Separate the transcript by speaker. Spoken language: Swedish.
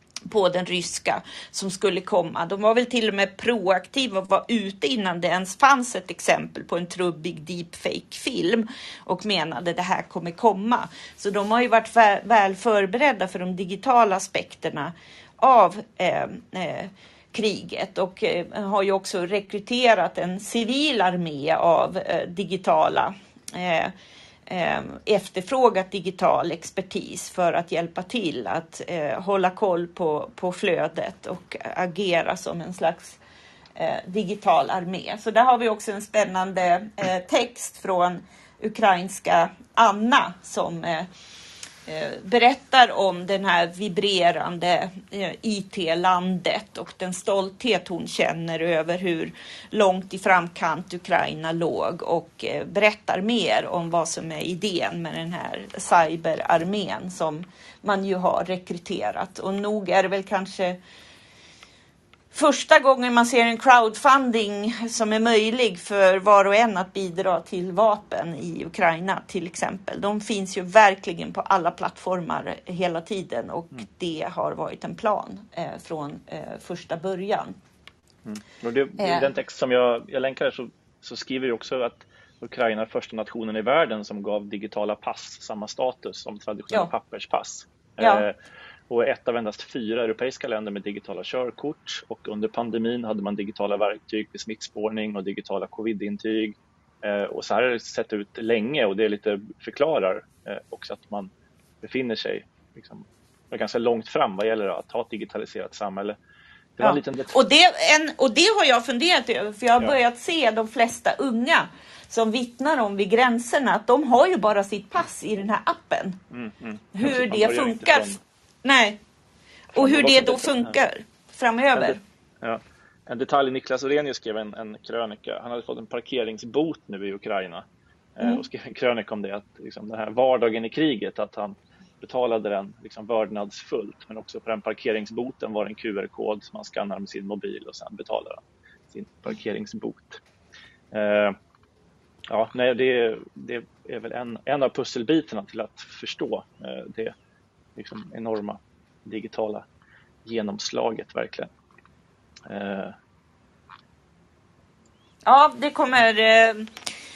Speaker 1: på den ryska som skulle komma. De var väl till och med proaktiva och var ute innan det ens fanns ett exempel på en trubbig deepfake-film och menade det här kommer komma. Så de har ju varit väl förberedda för de digitala aspekterna av eh, eh, kriget och eh, har ju också rekryterat en civil armé av eh, digitala eh, efterfrågat digital expertis för att hjälpa till att hålla koll på, på flödet och agera som en slags digital armé. Så där har vi också en spännande text från ukrainska Anna som Eh, Eh, berättar om den här vibrerande eh, IT-landet och den stolthet hon känner över hur långt i framkant Ukraina låg och eh, berättar mer om vad som är idén med den här cyberarmén som man ju har rekryterat. Och nog är det väl kanske första gången man ser en crowdfunding som är möjlig för var och en att bidra till vapen i Ukraina till exempel. De finns ju verkligen på alla plattformar hela tiden och mm. det har varit en plan eh, från eh, första början.
Speaker 2: Mm. Och det, I eh. den text som jag, jag länkar så, så skriver jag också att Ukraina är första nationen i världen som gav digitala pass samma status som traditionella ja. papperspass. Ja. Eh, och ett av endast fyra europeiska länder med digitala körkort och under pandemin hade man digitala verktyg för smittspårning och digitala covidintyg. Eh, och så här har det sett ut länge och det lite förklarar eh, också att man befinner sig liksom, ganska långt fram vad gäller att ha ett digitaliserat samhälle.
Speaker 1: Det ja. och, det, en, och det har jag funderat över för jag har ja. börjat se de flesta unga som vittnar om vid gränserna att de har ju bara sitt pass i den här appen. Mm, mm. Hur det funkar. Nej. Och hur det då funkar framöver.
Speaker 2: Ja. En detalj, Niklas Orenius skrev en, en krönika. Han hade fått en parkeringsbot nu i Ukraina eh, mm. och skrev en krönika om det, att liksom, den här vardagen i kriget, att han betalade den liksom vördnadsfullt. Men också på den parkeringsboten var en QR-kod som man skannar med sin mobil och sen betalar han sin parkeringsbot. Eh, ja, nej, det, det, är väl en, en av pusselbitarna till att förstå eh, det liksom enorma digitala genomslaget verkligen. Eh.
Speaker 1: Ja, det kommer, eh,